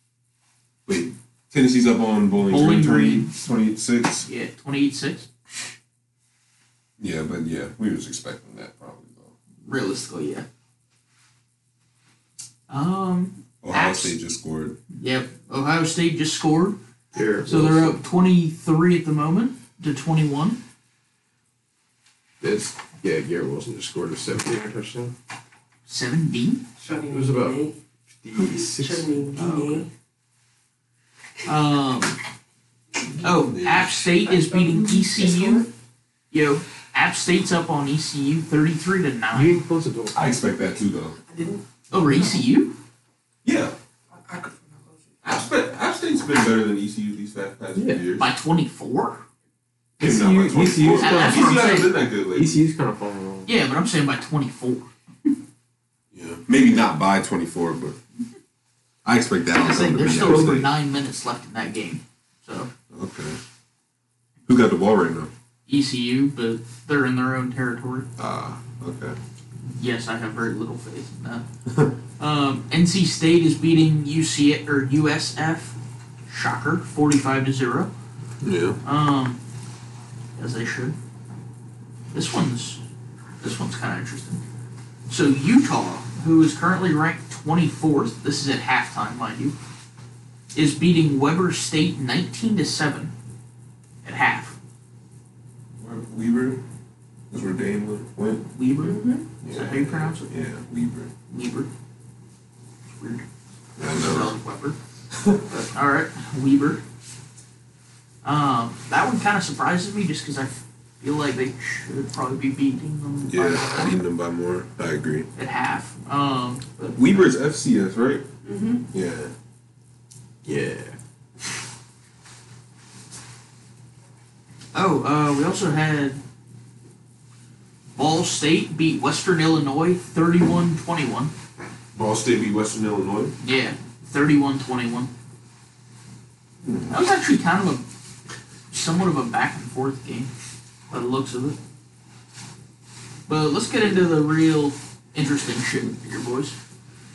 Wait, Tennessee's up on Bowling, Bowling Green. Green. 26. Yeah, twenty-eight six. Yeah, but yeah, we was expecting that probably though. Realistically, yeah. Um. Ohio Abs- State just scored. Yep. Ohio State just scored, Here, so they're up twenty-three at the moment to twenty-one. That's, yeah, Garrett Wilson just scored a 17 yard touchdown. Seventeen. Shouldn't It was about even 56. Shouldn't Oh, okay. even Um. Oh, App State is beating ECU. E Yo, App App State's up on ECU thirty-three to You nine. Oh, E didn't close the door. I expect that too, though. I didn't. Over ECU? Yeah, I, I could fucking close it. App State- App State's been better than ECU these past, past few Yeah. years. By twenty-four? Maybe not by E ECU 24. E ECU's kind That's of ECU what I'm hasn't saying. been that good lately. ECU's kind of falling along. Yeah, but I'm saying by twenty-four. Yeah. Maybe not by 24, but I expect that. Like I outcome said, to there's be still App over State. nine minutes left in that game. So Okay. Who got the ball right now? ECU, E but they're in their own territory. Ah, okay. Yes, I have very little faith in that. um, NC State is beating UC or USF, shocker, forty-five to zero. Yeah. Um, as they should. This one's this one's kind of interesting. So Utah, who is currently ranked 24th, this is at halftime, mind you, is beating Weber State 19 to seven at half. Weaver? That's where Dane went? Weber, Mm-hmm. is that how you pronounce it? Yeah, Weaver. Weber. It's weird. I know. Spelled Weber. But, all right, Weber. Um, that one kind of surprises me just because I feel like they should probably be beating them by Yeah, more I need them by more. I agree. at half. Um, but Weaver's FCS, right? Mm-hmm. Yeah. Yeah. oh, uh, we also had Ball State beat Western Illinois 31-21. Ball State beat Western Illinois. Yeah, 31-21. That was actually kind of a somewhat of a back and forth game by the looks of it. But let's get into the real interesting shit here, boys.